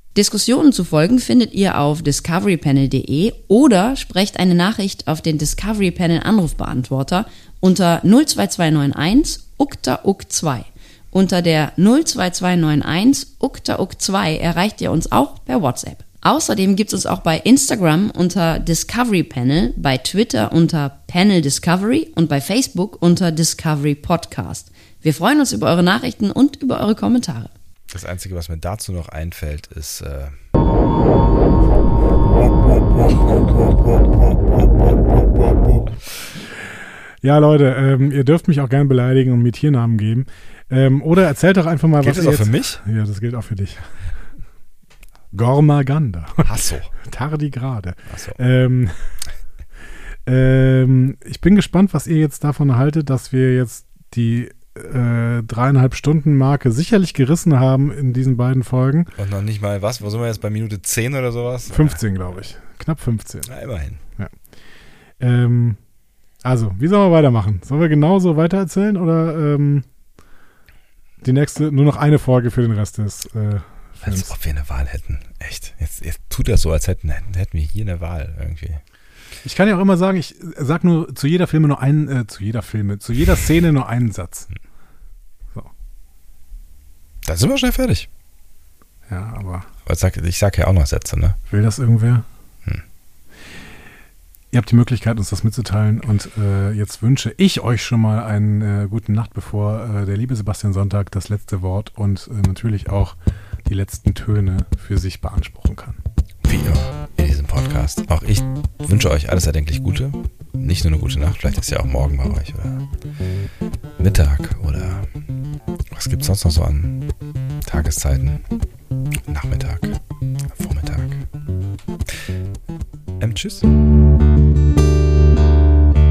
Diskussionen zu folgen findet ihr auf discoverypanel.de oder sprecht eine Nachricht auf den Discovery Panel Anrufbeantworter unter 02291 ukta uk 2. Unter der 02291 ukta uk 2 erreicht ihr uns auch per WhatsApp. Außerdem gibt es uns auch bei Instagram unter Discovery Panel, bei Twitter unter Panel Discovery und bei Facebook unter Discovery Podcast. Wir freuen uns über eure Nachrichten und über eure Kommentare. Das Einzige, was mir dazu noch einfällt, ist. Äh, Ja, Leute, ähm, ihr dürft mich auch gern beleidigen und mir Tiernamen geben. Ähm, oder erzählt doch einfach mal, was Gilt das ihr auch für jetzt- mich? Ja, das gilt auch für dich. Gormaganda. Hasso. Tardigrade. Achso. Ähm, ähm, ich bin gespannt, was ihr jetzt davon haltet, dass wir jetzt die äh, dreieinhalb Stunden Marke sicherlich gerissen haben in diesen beiden Folgen. Und noch nicht mal was? Wo sind wir jetzt? Bei Minute 10 oder sowas? 15, glaube ich. Knapp 15. Na, immerhin. Ähm, also, wie sollen wir weitermachen? Sollen wir genauso weitererzählen oder ähm, die nächste, nur noch eine Folge für den Rest des äh, Als Films? ob wir eine Wahl hätten. Echt. Jetzt, jetzt tut das so, als hätten, hätten, hätten wir hier eine Wahl irgendwie. Ich kann ja auch immer sagen, ich sag nur zu jeder Filme nur einen, äh, zu jeder Filme, zu jeder Szene nur einen Satz. Dann sind wir schnell fertig. Ja, aber Aber ich sag, ich sag ja auch noch Sätze, ne? will das irgendwer? Hm. Ihr habt die Möglichkeit, uns das mitzuteilen und äh, jetzt wünsche ich euch schon mal einen äh, guten Nacht, bevor äh, der liebe Sebastian Sonntag das letzte Wort und äh, natürlich auch die letzten Töne für sich beanspruchen kann. Wie immer in diesem Podcast. Auch ich wünsche euch alles erdenklich Gute. Nicht nur eine gute Nacht, vielleicht ist ja auch morgen bei euch oder Mittag oder was gibt's sonst noch so an Tageszeiten? Nachmittag, Vormittag. Ähm, tschüss.